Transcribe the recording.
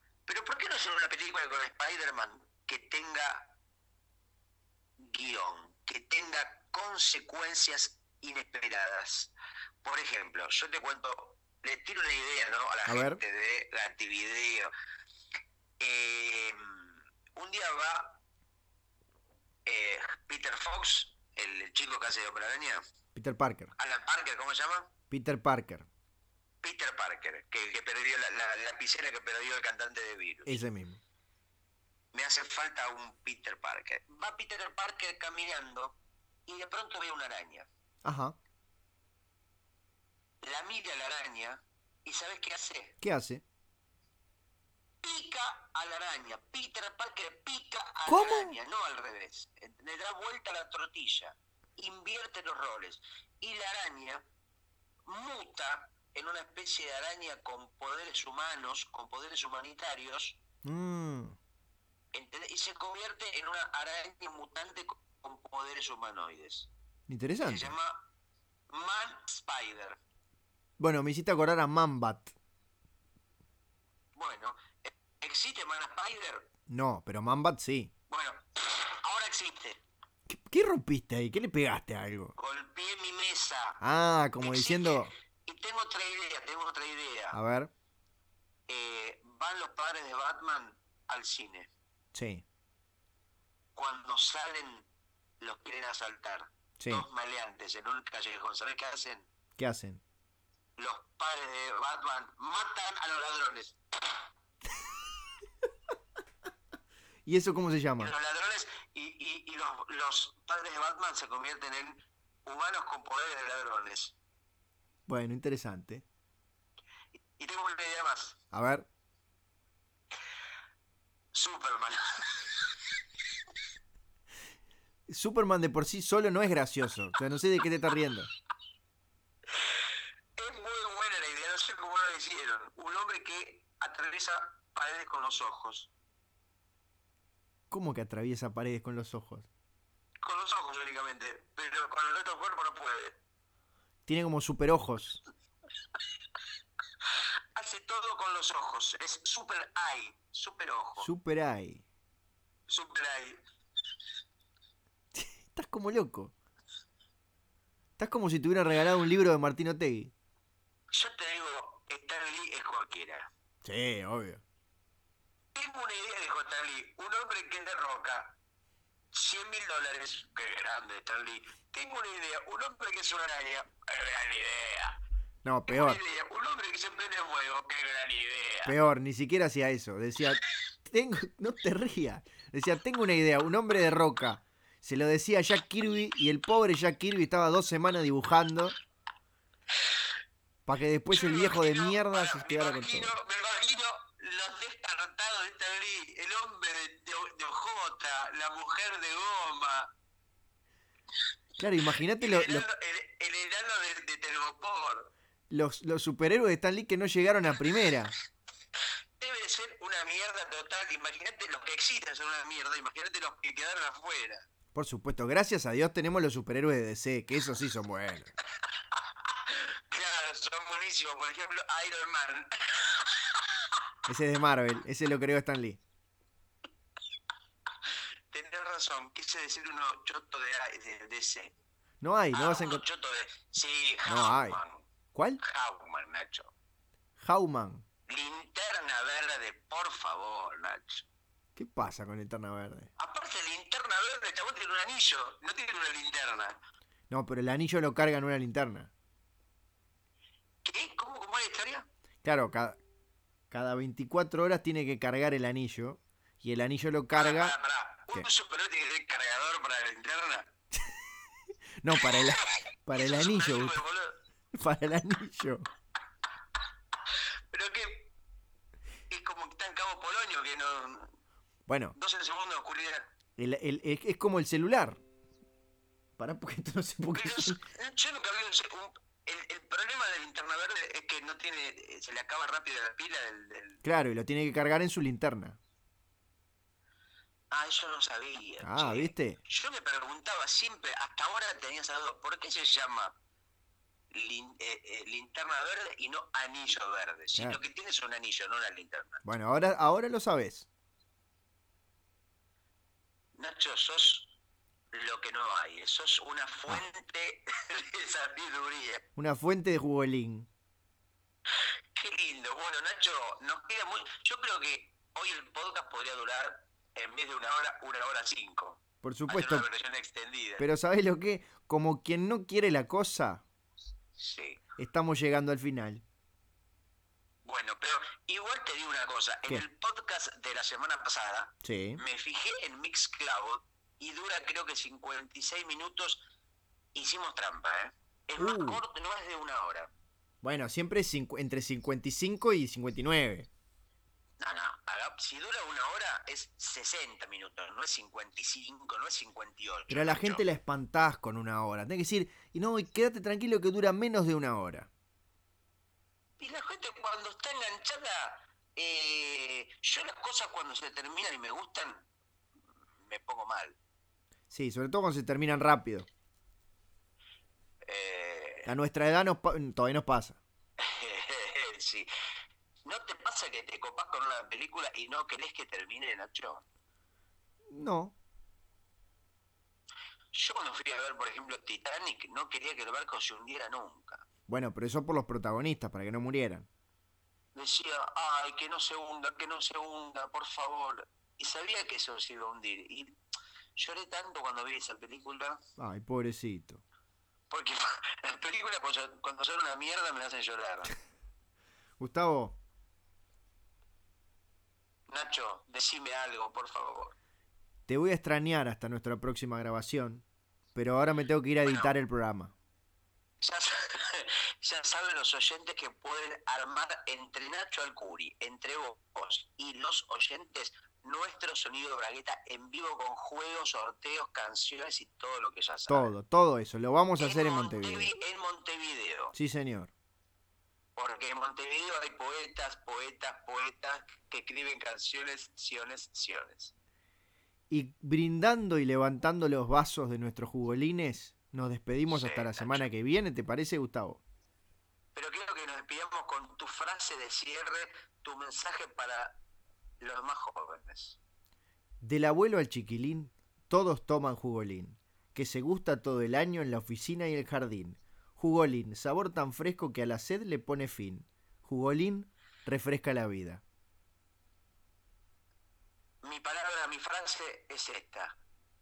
Pero ¿por qué no hacer una película con Spider-Man que tenga guión, que tenga consecuencias inesperadas? Por ejemplo, yo te cuento, le tiro una idea ¿no? a la A ver. gente de Gativideo. Eh, un día va eh, Peter Fox, el, el chico que hace de Hombre Araña, Peter Parker. Alan Parker, ¿cómo se llama? Peter Parker. Peter Parker, que, que perdió la, la, la lapicera que perdió el cantante de Virus. Ese mismo. me hace falta un Peter Parker. Va Peter Parker caminando y de pronto ve una araña. Ajá. La mira la araña y ¿sabes qué hace? ¿Qué hace? Pica a la araña. Peter Parker pica a ¿Cómo? la araña, no al revés. Le da vuelta a la tortilla, invierte los roles. Y la araña muta en una especie de araña con poderes humanos, con poderes humanitarios, Mm, ¿entendés? y se convierte en una araña mutante con- con poderes humanoides. Se interesante. llama Man Spider. Bueno, me hiciste acordar a Mambat. Bueno, ¿e- ¿existe Man Spider? No, pero Mambat sí. Bueno, ahora existe. ¿Qué, qué rompiste ahí? ¿Qué le pegaste a algo? Golpeé mi mesa. Ah, como Existe. diciendo. Y tengo otra idea, tengo otra A idea. ver. Eh, van los padres de Batman al cine. Sí, Cuando salen, los quieren asaltar. sí. Dos maleantes en un callejón. ¿Sabes qué hacen? ¿Qué hacen? Los padres de Batman matan a los ladrones. ¿Y eso cómo se Y llama? los ladrones y, y- y los, los padres de Batman se convierten en humanos con poderes de ladrones. Bueno, interesante. Y tengo una idea más. A ver. Superman. Superman de por sí solo no es gracioso. O sea, no sé de qué te estás riendo. Es muy buena la idea, no sé cómo lo hicieron. Un hombre que atraviesa paredes con los ojos. ¿Cómo que atraviesa paredes con los ojos? Con los ojos únicamente, pero con el resto del cuerpo no puede. Tiene como super ojos. Hace todo con los ojos. Es super eye, super ojo, Super eye. super eye. Estás como loco. Estás como si te hubiera regalado un libro de Martín Otegui. Yo te digo, Stan Lee es cualquiera. Sí, obvio. Tengo una idea de Stan Lee. Un hombre que derroca 100 mil dólares. Qué grande, Stan Lee. Tengo una idea. Un hombre que es una araña. Qué gran idea. No, peor, Una idea. Un hombre que se prende fuego. Qué gran idea. peor, ni siquiera hacía eso. Decía, tengo, no te rías. Decía, tengo una idea, un hombre de roca. Se lo decía a Jack Kirby y el pobre Jack Kirby estaba dos semanas dibujando. Para que después Yo el me viejo de imagino- mierda pará, se me quedara con imagino- todo. Me imagino los descartados de Stan Lee, el hombre de, de- de Ojota, la mujer de goma, Claro, imagínate el, Este lo- los, enano, el- el enano de, de Telgopor. los- los superhéroes de Stan Lee que no llegaron a primera. Debe de ser una mierda total. Imagínate los que existen son una mierda. Imagínate los que quedaron afuera. Por supuesto, gracias a Dios tenemos los superhéroes de DC, que esos sí son buenos. Claro, son buenísimos. Por ejemplo, Iron Man. Ese es de Marvel, ese lo creó Stan Lee. Tenés razón, quise decir uno choto de, A- de, de C. No hay, Ah, no vas a uno encontrar. choto de... Sí, No hay. Hauman. ¿Cuál? Hauman, Nacho. Hauman. Linterna verde, por favor, Nacho. ¿Qué pasa con Linterna Verde? Aparte, linterna verde, el chabón tiene un anillo, no tiene una linterna. No, pero el anillo lo carga en una linterna. ¿Qué? ¿Cómo, cómo es la historia? Claro, cada, cada 24 horas tiene que cargar el anillo. Y el anillo lo carga. Pará, pará, pará. ¿Qué? ¿Un superhéroe tiene que tener cargador para la linterna? No, para el, para el Eso es un anillo, superhéroe, Gustavo, boludo. Para el anillo. Pero que... Es como que está en Cabo Polonio, que no... Bueno, 12 segundos de oscuridad. el- el- es, es como el celular. Pará, porque esto no sé por qué. Pero son- yo- yo nunca vi un... se- un- el, el problema de linterna verde es que no tiene... eh, Se le acaba rápido la pila del... del- Claro, y lo tiene que cargar en su linterna. Ah, eso no sabía. Ah, che. ¿viste? Yo me preguntaba siempre, hasta ahora tenía esa duda, ¿por qué se llama lin- eh, eh, linterna verde y no anillo verde? Si Claro. lo que tiene es un anillo, no una linterna. Bueno, ahora, ahora lo sabes. Nacho, sos lo que no hay, sos una fuente de sabiduría. Una fuente de jugolín. Qué lindo. Bueno, Nacho, nos queda muy... Yo creo que hoy el podcast podría durar, en vez de una hora, una hora cinco. Por Hacer supuesto. una versión extendida. Pero ¿sabés lo que? Como quien no quiere la cosa, Sí. estamos llegando al final. Bueno, pero igual te digo una cosa. ¿Qué? En el podcast de la semana pasada, Sí. Me fijé en Mixcloud y dura creo que 56 minutos. Hicimos trampa, ¿eh? Es más Uh. corto, no es de una hora. Bueno, siempre cincu- entre 55 y 59. No, no, haga- si dura una hora es 60 minutos, no es 55, no es 58. Pero a la Nacho. gente la espantás con una hora. Tenés que decir, y no, y quédate tranquilo que dura menos de una hora. Y la gente cuando está enganchada, eh, yo las cosas cuando se terminan y me gustan, me pongo mal. Sí, sobre todo cuando se terminan rápido. Eh, A nuestra edad nos pa- todavía nos pasa. sí. ¿No te pasa que te copás con una película y no querés que termine, Nacho? No. Yo cuando fui a ver, por ejemplo, Titanic, no quería que el barco se hundiera nunca. Bueno, pero eso por los protagonistas, para que no murieran. Decía, ay, que no se hunda, que no se hunda, por favor. Y sabía que eso se iba a hundir. Y lloré tanto cuando vi esa película, Ay, pobrecito. porque las películas cuando- cuando son una mierda me hacen llorar. Gustavo, Nacho, decime algo, por favor. te voy a extrañar hasta nuestra próxima grabación, pero ahora me tengo que ir a editar el programa. Ya, sa- ya saben los oyentes que pueden armar entre Nacho Alcuri, entre vos y los oyentes, nuestro sonido de bragueta en vivo con juegos, sorteos, canciones y todo lo que ya saben. Todo, todo eso. Lo vamos a hacer en Montevideo. Montevi- En Montevideo. Sí, señor. Porque en Montevideo hay poetas, poetas, poetas que escriben canciones, siones, siones. Y brindando y levantando los vasos de nuestros jugolines, nos despedimos Sí, hasta la Nacho. semana que viene, ¿te parece, Gustavo? Pero quiero que nos despidamos con tu frase de cierre, tu mensaje para los más jóvenes. Del abuelo al chiquilín, todos toman jugolín, que se gusta todo el año en la oficina y el jardín. Jugolín, sabor tan fresco que a la sed le pone fin. Jugolín refresca la vida. Mi palabra, mi frase es esta.